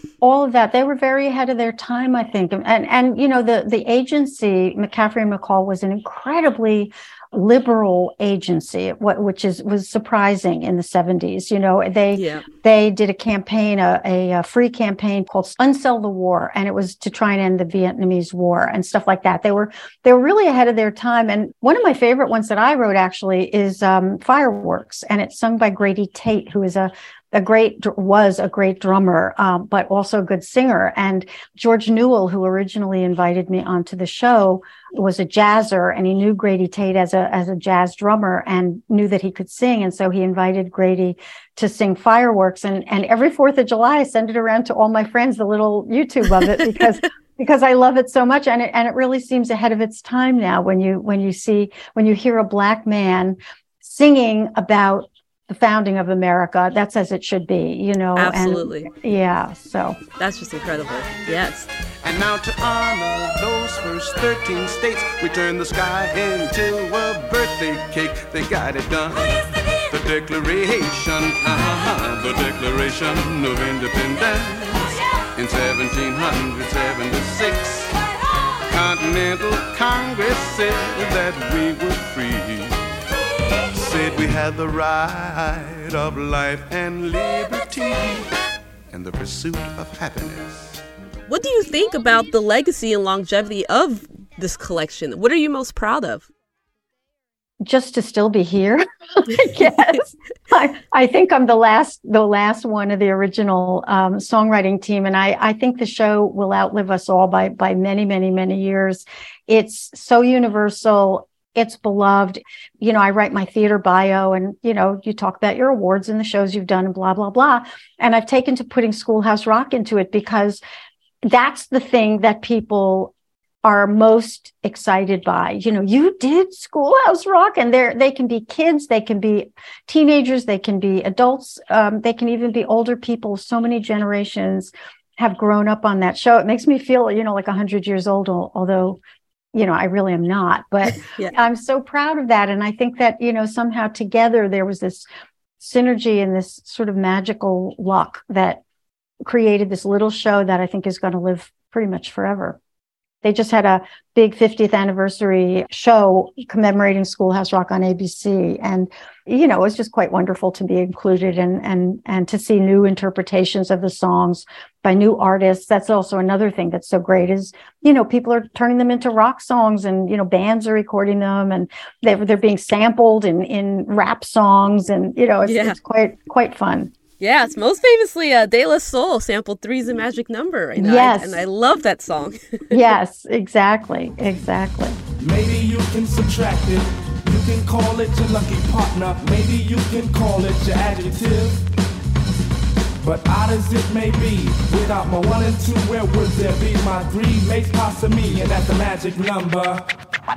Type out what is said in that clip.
all of that they were very ahead of their time i think and and you know the the agency mccaffrey and mccall was an incredibly liberal agency what which is was surprising in the 70s you know they Yeah. they did a campaign a, a, a free campaign called unsell the war and it was to try and end the vietnamese war and stuff like that they were they were really ahead of their time and one of my favorite ones that i wrote actually is um, fireworks and it's sung by grady tate who is a a great was a great drummer, um, but also a good singer. And George Newell, who originally invited me onto the show, was a jazzer, and he knew Grady Tate as a as a jazz drummer and knew that he could sing. And so he invited Grady to sing fireworks. And and every Fourth of July, I send it around to all my friends, the little YouTube of it, because. Because I love it so much, and it and it really seems ahead of its time now. When you when you see when you hear a black man singing about the founding of America. That's as it should be, you know. and- Absolutely. yeah. So That's just incredible. Yes. And now to honor those first 13 states, we turn the sky into a birthday cake. They got it done. The Declaration, uh-huh, the Declaration of Independence in 1776. Continental Congress said that we were free. Said we had the right of life and liberty and the pursuit of happiness. What do you think about the legacy and longevity of this collection? What are you most proud of? just to still be here, I guess. I, I think I'm the last the last one of the original um, songwriting team, and I I think the show will outlive us all by by many many many years. It's so universal. It's beloved. You know, I write my theater bio and, you know, you talk about your awards and the shows you've done and blah, blah, blah. And I've taken to putting Schoolhouse Rock into it because that's the thing that people are most excited by. You know, you did Schoolhouse Rock and they're, they can be kids, they can be teenagers, they can be adults, um, they can even be older people. So many generations have grown up on that show. It makes me feel, you know, like 100 years old, although you know, I really am not, but Yeah. I'm so proud of that. And I think that, you know, somehow together there was this synergy and this sort of magical luck that created this little show that I think is going to live pretty much forever. They just had a big 50th anniversary show commemorating Schoolhouse Rock on ABC. And, you know, it was just quite wonderful to be included and, and, and to see new interpretations of the songs by new artists. That's also another thing that's so great is, you know, people are turning them into rock songs and, you know, bands are recording them and they're, they're being sampled in, in rap songs. And, you know, it's, Yeah. it's quite, quite fun. Yeah, it's most famously uh, De La Soul sampled Three's a Magic Number. You know, I- Yes. and I love that song. yes, exactly. Exactly. Maybe you can subtract it. You can call it your lucky partner. Maybe you can call it your adjective. But odd as it may be, without my one and two, where would there be my three makes possible me, and that's the magic number.